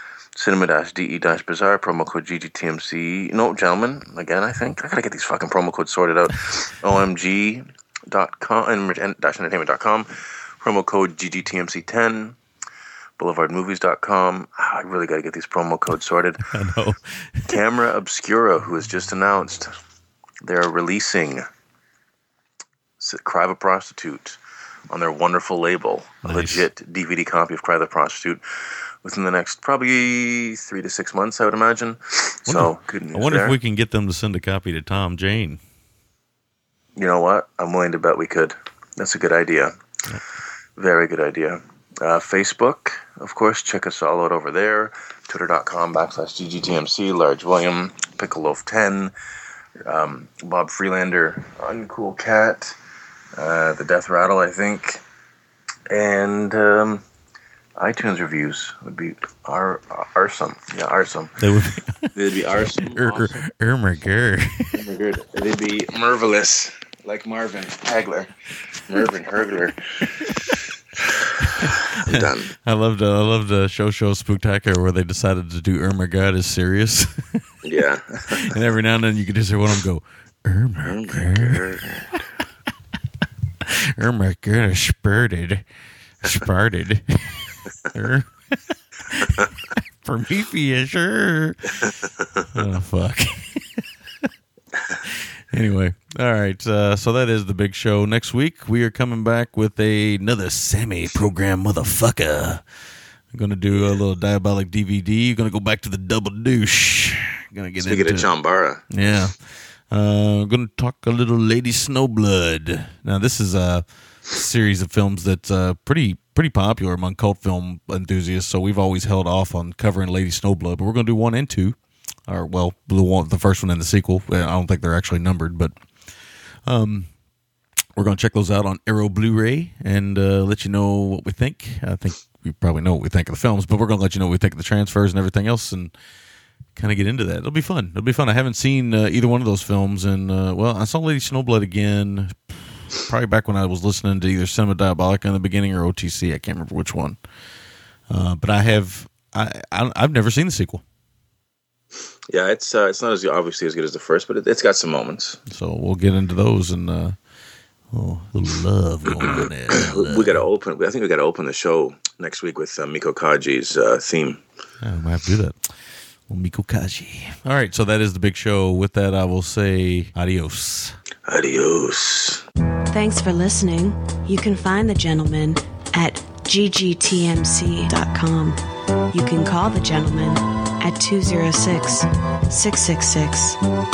Cinema-DE-Bizarre, promo code GGTMC. No, Gentlemen, again, I think. I gotta get these fucking promo codes sorted out. OMG.com and dash entertainment.com, promo code GGTMC10 boulevardmovies.com. Ah, I really got to get these promo codes sorted. I know. Camera Obscura, who has just announced they're releasing Cry of a Prostitute on their wonderful label, a legit DVD copy of Cry the Prostitute within the next probably three to six months, I would imagine. So, good news I wonder there. if we can get them to send a copy to Tom Jane. You know what? I'm willing to bet we could. That's a good idea. Very good idea. Uh, Facebook, of course, check us all out over there. Twitter.com backslash GGTMC, Large William, Pickleloaf 10, um, Bob Freelander, Uncool Cat, uh, The Death Rattle, I think. And um, iTunes reviews would be ar- arsome. Yeah, arsome. They would They'd be arsome. Er, awesome. er, my god. They're good. They'd be marvelous, like Marvin Hagler, Marvin Hergler. I'm done. I loved uh, I loved uh, show show spooktacular where they decided to do Irma God is serious, Yeah. and every now and then you could just hear one of them go Irma God, Irma God is spurted, spurted. Prometheus, sure. Oh fuck. Anyway, all right. Uh, so that is the big show. Next week we are coming back with a, another Sammy program, motherfucker. I'm gonna do a little diabolic DVD. Gonna go back to the double douche. Gonna get Speaking into of Chambara, yeah. Uh, going to talk a little Lady Snowblood. Now, this is a series of films that's uh, pretty pretty popular among cult film enthusiasts. So we've always held off on covering Lady Snowblood, but we're going to do one and two, or well, the one, the first one and the sequel. I don't think they're actually numbered, but um, we're to check those out on Arrow Blu-ray and uh, let you know what we think. I think we probably know what we think of the films, but we're to let you know what we think of the transfers and everything else, and kind of get into that. It'll be fun. It'll be fun. I haven't seen uh, either one of those films, and uh, well, I saw Lady Snowblood again, probably back when I was listening to either Cinema Diabolica in the beginning or OTC. I can't remember which one, uh, but I have. I, I I've never seen the sequel, yeah, it's uh, it's not as obviously as good as the first, but it, has got some moments. So we'll get into those and uh, oh, love going we got to open. I think we got to open the show next week with uh, Meiko Kaji's uh, theme. Yeah, we might have to do that. Well, Meiko Kaji. All right, so that is the big show. With that, I will say adios. Adios. Thanks for listening. You can find the gentleman at ggtmc.com. You can call the gentleman at 206 666